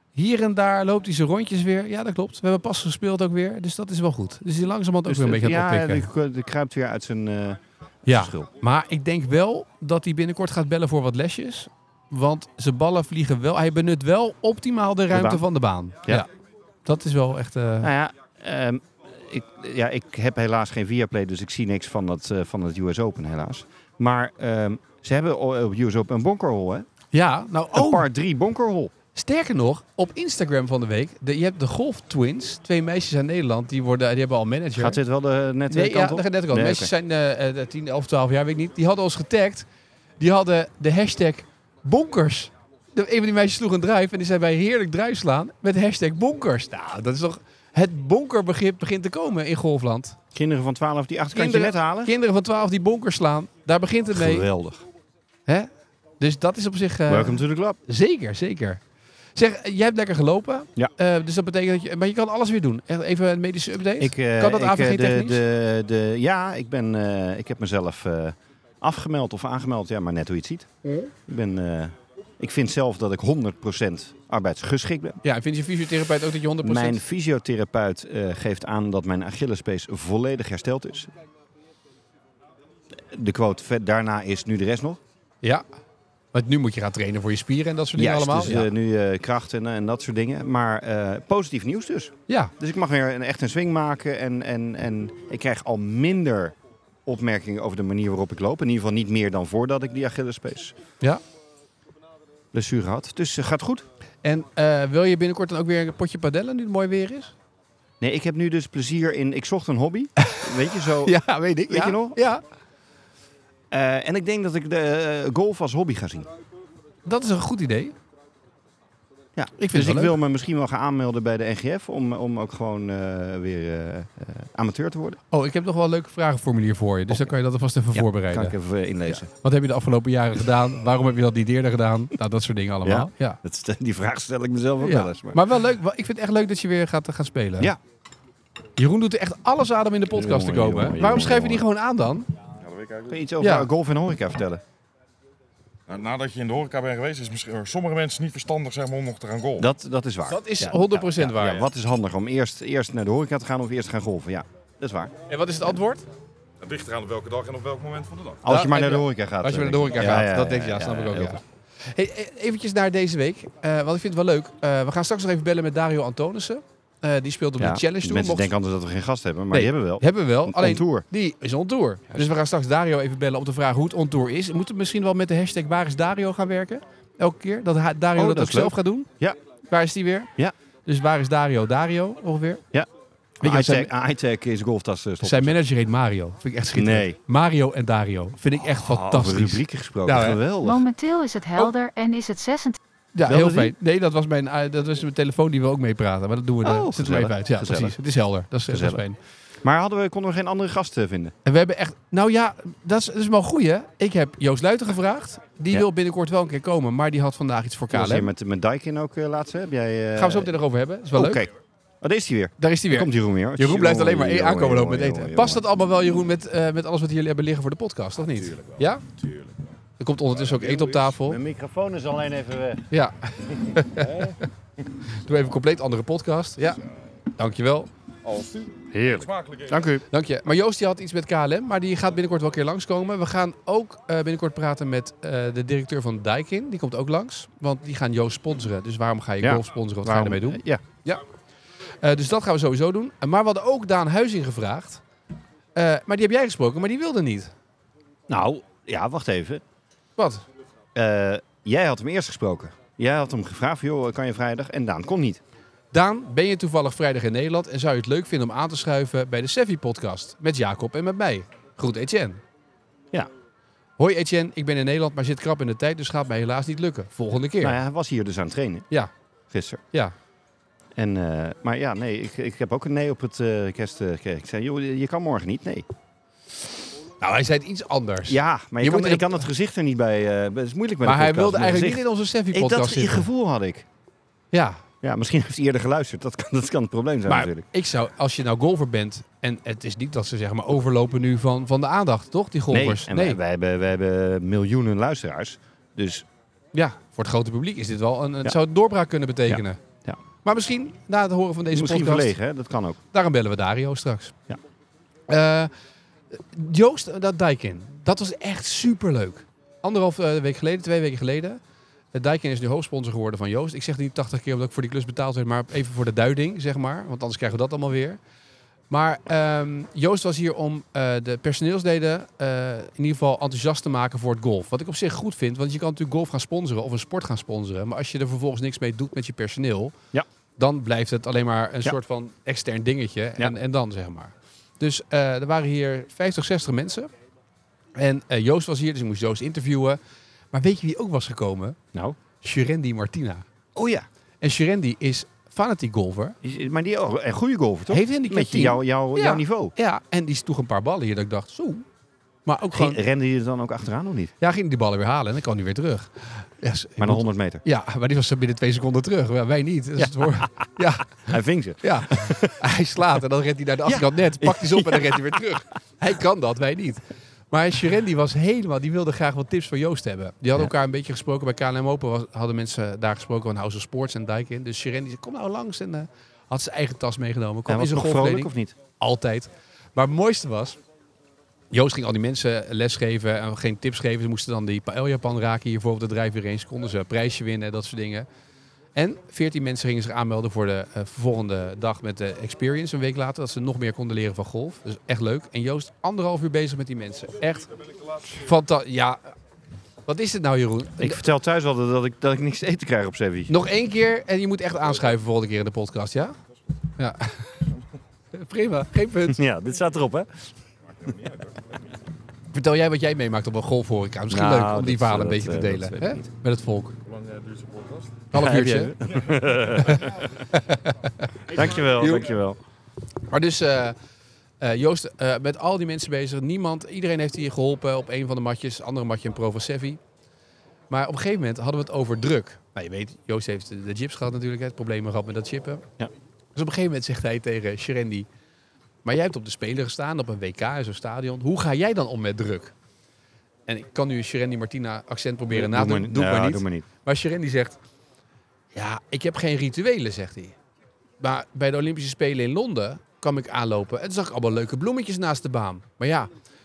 Hier en daar loopt hij zijn rondjes weer. Ja, dat klopt. We hebben pas gespeeld ook weer. Dus dat is wel goed. Dus hij is langzamerhand ook weer een het- beetje aan het eh, ja, oppikken. die, die kruipt weer uit zijn eh, Ja, schil. maar ik denk wel dat hij binnenkort gaat bellen voor wat lesjes. Want zijn ballen vliegen wel. Hij benut wel optimaal de ruimte baan. van de baan. Ja. Ja. Dat is wel echt... eh, Nou ja, ehm, ik, ja, ik heb helaas geen Viaplay, dus ik zie niks van, dat, eh, van het US Open helaas. Maar ehm, ze hebben o- op US Open een bonkerhol, hè? Ja, nou... Een Oh, par 3 bonkerhol. sterker nog, op Instagram van de week... De, je hebt de Golf Twins. Twee meisjes uit Nederland. Die, worden, die hebben al manager. Gaat dit wel de net de Nee, ja, kant dat op? gaat net ook al. Nee, Meisjes zijn eh, eh, 10, 11, 12 jaar, weet ik niet. Die hadden ons getagd. Die hadden de hashtag bonkers. De, een van die meisjes sloeg een druif en die zei wij heerlijk druif slaan met hashtag bonkers. Nou, dat is toch... Het bonkerbegrip begint te komen in golfland. Kinderen van 12 die achterkantje net Kinderen- halen? Kinderen van 12 die bonkers slaan, daar begint het mee. Geweldig. Hè? Dus dat is op zich... eh, Welcome to the club. Zeker, zeker. Zeg, eh, jij hebt lekker gelopen. Ja. Eh, dus dat betekent dat je... Maar je kan alles weer doen. Echt Even een medische update. Ik, eh, kan dat ik, eh, de- AVG-technisch? de, de, Ja, ik, ben, eh, ik heb mezelf eh, afgemeld of aangemeld. Ja, maar net hoe je het ziet. Hm? Ik, ben, eh, ik vind zelf dat ik 100% arbeidsgeschikt ben. Ja, en vind je fysiotherapeut ook dat je 100%... Mijn fysiotherapeut eh, geeft aan dat mijn Achillespees volledig hersteld is. De quote ver- daarna is nu de rest nog. Ja. Want nu moet je gaan trainen voor je spieren en dat soort dingen Juist, allemaal. dus ja. eh, nu eh, kracht en, en dat soort dingen. Maar eh, positief nieuws dus. ja. Dus ik mag weer een, echt een swing maken. En, en, en ik krijg al minder opmerkingen over de manier waarop ik loop. In ieder geval niet meer dan voordat ik die Achillespees Ja. blessure had. Dus eh, gaat goed. En eh, wil je binnenkort dan ook weer een potje padellen nu het mooi weer is? Nee, ik heb nu dus plezier in... Ik zocht een hobby. weet je, zo... Ja, weet ik. Weet ja. je nog? Ja. Eh, en ik denk dat ik de eh, golf als hobby ga zien. Dat is een goed idee. Ja, vind het dus wel ik leuk. wil me misschien wel gaan aanmelden bij de NGF om, om ook gewoon eh, weer eh, eh, amateur te worden. Oh, ik heb nog wel een leuke vragenformulier voor je. Dus dan kan je dat alvast even Ja, voorbereiden. Kan ik even eh, inlezen. Wat heb je de afgelopen jaren gedaan? Waarom heb je dat niet eerder gedaan? Nou, dat soort dingen allemaal. Ja. Dat stel- die vraag stel ik mezelf Ja. ook wel eens. Maar, Maar wel leuk. Wel- Ik vind het echt leuk dat je weer gaat, gaat spelen. Ja. Jeroen doet er echt alles aan om in de podcast te Jongen, komen. jongen, Waarom jongen, schrijf je die jongen. gewoon aan dan? dat weet ik eigenlijk Kun je iets over Ja. golf en horeca vertellen? Nou, nadat je in de horeca bent geweest, is misschien voor sommige mensen niet verstandig zeg maar, om nog te gaan golven. Dat, dat is waar. Dat is Ja, 100% ja, waar. ja, wat is handig om eerst, eerst naar de horeca te gaan of eerst te gaan golven? Ja, dat is waar. En wat is het antwoord? Het ligt eraan op welke dag en op welk moment van de dag. Als Ja, je maar en naar de ja, horeca gaat. Als je eh, naar de horeca denk ik. gaat, dat denk je. Ja, snap ik ook. heel heel goed. goed. Hey, eh, eventjes naar deze week. Eh, want ik vind het wel leuk. Eh, we gaan straks nog even bellen met Dario Antonissen. Eh, die speelt op Ja, de Challenge Mensen Tour. Mocht- denken anders dat we geen gast hebben, maar Nee. die hebben we wel. Hebben we wel. On- on Alleen tour. die is on tour. Dus we gaan straks Dario even bellen om te vragen hoe het on tour is. Moeten we misschien wel met de hashtag waar is Dario gaan werken? Elke keer. Dat ha- Dario Oh, dat, dat ook is leuk. zelf gaat doen. Ja. Waar is die weer? Ja. Dus waar is Dario? Dario ongeveer. Ja. Weet je, zijn, Hightech- Hightech is golftas eh, stoppen. zijn manager heet Mario. Vind ik echt schitterend. Nee. Mario en Dario. Vind ik echt Oh, over fantastisch. rubrieken gesproken, Ja, hè? geweldig. Momenteel is het helder en is het 26. Ja, Belde heel die? fijn. Nee, dat was, mijn, eh, dat was mijn telefoon die wil ook meepraten. Maar dat doen we Oh, er zitten we gezellig. even uit. Ja, Gezellig. precies. Het is helder. Dat is, dat is Gezellig. fijn. Maar hadden we, konden we geen andere gasten vinden? En we hebben echt... Nou ja, dat is, dat is wel een goeie. Ik heb Joost Luiten gevraagd. Die Ja. wil binnenkort wel een keer komen. Maar die had vandaag iets voor Was je KLM. met, met Dijkin ook eh, laatst? hè? Heb jij, eh, Gaan we zo meteen nog over hebben. Dat is wel oh, leuk. kijk. Oh, daar is hij weer. Daar is hij weer. Komt Jeroen weer. hoor. Jeroen blijft alleen maar Jongen, aankomen jongen, lopen met eten. jongen, Past dat jongen. allemaal wel, Jeroen, met, eh, met alles wat jullie hebben liggen voor de podcast, of niet? ja? Er komt ondertussen ook eten op tafel. Mijn microfoon is alleen even weg. Ja. Doe even een compleet andere podcast. Ja. Dankjewel. Als u Heerlijk. smakelijk eet. Dank u. Dank je. Maar Joost die had iets met KLM, maar die gaat binnenkort wel een keer langskomen. We gaan ook eh, binnenkort praten met eh, de directeur van Dijkin. Die komt ook langs, want die gaan Joost sponsoren. Dus waarom ga je Ja. golf sponsoren? Wat Waarom- ga je ermee doen? Ja. Eh, dus dat gaan we sowieso doen. Eh, maar we hadden ook Daan Huizing gevraagd. Eh, maar die heb jij gesproken, maar die wilde niet. Nou, ja, wacht even. Wat? Eh, jij had hem eerst gesproken. Jij had hem gevraagd, joh, kan je vrijdag? En Daan kon niet. Daan, ben je toevallig vrijdag in Nederland en zou je het leuk vinden om aan te schuiven bij de Sevi podcast met Jacob en met mij? Groet Etienne. Ja. Hoi Etienne, ik ben in Nederland, maar zit krap in de tijd, dus gaat mij helaas niet lukken. Volgende keer. Nou ja, hij was hier dus aan het trainen. Ja. Gisteren. Ja. En, eh, maar ja, nee, ik, ik heb ook een nee op het eh kerst eh, gekregen. Ik zei, joh, je kan morgen niet. Nee. Nou, hij zei het iets anders. Ja, maar je, Je kan, moet- je kan het gezicht er niet bij. eh, het is moeilijk met maar een hij podcast wilde met een eigenlijk gezicht. niet in onze Sevi Ik, dat podcast ge- zitten. gevoel had ik. Ja, Ja, misschien heeft hij eerder geluisterd. Dat kan, dat kan het probleem zijn maar natuurlijk. ik zou, als je nou golfer bent, en het is niet dat ze zeg maar overlopen nu van, van de aandacht, toch? Die golfers. en Wij, wij hebben, wij hebben miljoenen luisteraars. Dus Ja, voor het grote publiek is dit wel een, het Ja. zou het doorbraak kunnen betekenen. Ja. Ja. Maar misschien na het horen van deze misschien podcast, verlegen, hè? dat kan ook. daarom bellen we Dario straks. Ja. Eh, Joost, eh, dat Dijkin, dat was echt superleuk. Anderhalf eh, week geleden, twee weken geleden. Eh, Dijkin is nu hoofdsponsor geworden van Joost. Ik zeg niet 80 keer omdat ik voor die klus betaald werd, maar even voor de duiding, zeg maar. Want anders krijgen we dat allemaal weer. Maar ehm, Joost was hier om eh, de personeelsleden eh, in ieder geval enthousiast te maken voor het golf. Wat ik op zich goed vind, want je kan natuurlijk golf gaan sponsoren of een sport gaan sponsoren. Maar als je er vervolgens niks mee doet met je personeel, Ja. dan blijft het alleen maar een Ja. soort van extern dingetje. En, Ja. en dan zeg maar. Dus eh, er waren hier 50, 60 mensen. En eh, Joost was hier, dus ik moest Joost interviewen. Maar weet je wie ook was gekomen? Nou. Shirendi Martina. Oh ja. En Shirendi is fanatiek golfer. Is- Maar die oh, een goede golfer, toch? Heeft handicap Met 10. jou, jou, Ja. jouw niveau. Ja, en die sloeg een paar ballen hier dat ik dacht, zo. Maar ook Ging, gewoon, rende je er dan ook achteraan of niet? ja, ging die ballen weer halen en dan kwam hij weer terug. Ja, s- ik Maar dan moet- 100 meter. Ja, maar die was er binnen twee seconden terug. Wij- Wij niet. Dat is het voor- ja, Hij ving ze. ja. Hij slaat en dan rent hij naar de achterkant net, pakt hij ze op en dan rent hij weer terug. Hij kan dat, wij niet. Maar Shirendi was helemaal, die wilde graag wat tips van Joost hebben. Die hadden Ja. elkaar een beetje gesproken bij KLM Open. was- hadden mensen daar gesproken van House of Sports en Dijkin. Dus Shirendi zei, kom nou langs. En eh, had zijn eigen tas meegenomen. Kwam Hij in was zijn nog vrolijk golfkleding. of niet? Altijd. Maar het mooiste was... Joost ging al die mensen lesgeven en geen tips geven. Ze moesten dan die paeljapan raken hiervoor op de drijf weer eens. Konden ze een prijsje winnen, dat soort dingen. En 14 mensen gingen zich aanmelden voor de eh, volgende dag met de Experience een week later. Dat ze nog meer konden leren van golf. Dus echt leuk. En Joost anderhalf uur bezig met die mensen. Echt fantastisch. Ja, wat is dit nou Jeroen? Ik vertel thuis altijd dat ik, dat ik niks te eten krijg op Sevi. Nog één keer en je moet echt aanschuiven volgende keer in de podcast, ja? Ja. prima. Geen punt. Ja, dit staat erop, hè? Vertel jij wat jij meemaakt op een golfhoreca. Misschien Nou, leuk om dat, die verhalen eh, een beetje te dat, eh, delen. dat weet hè? ik niet. Met het volk. Hoe lang eh, duurt zo'n podcast? Half Ja, heb uurtje. je- dankjewel, Joep. dankjewel. Maar dus, eh, eh, Joost, eh, met al die mensen bezig. Niemand, iedereen heeft hier geholpen op een van de matjes. Andere matje in Provo Sevi. Maar op een gegeven moment hadden we het over druk. Nou, je weet, Joost heeft de, de chips gehad natuurlijk. hè, Het probleem gehad met dat chippen. Ja. Dus op een gegeven moment zegt hij tegen Sherendi... Maar jij hebt op de Spelen gestaan, op een WK in zo'n stadion. Hoe ga jij dan om met druk? En ik kan nu Sherendi Martina accent proberen na te doen. Doe ik Ja, maar Doe niet. maar niet. Maar Shirin die zegt... Ja, ik heb geen rituelen, zegt hij. Maar bij de Olympische Spelen in Londen kwam ik aanlopen... en toen zag ik allemaal leuke bloemetjes naast de baan. Maar ja,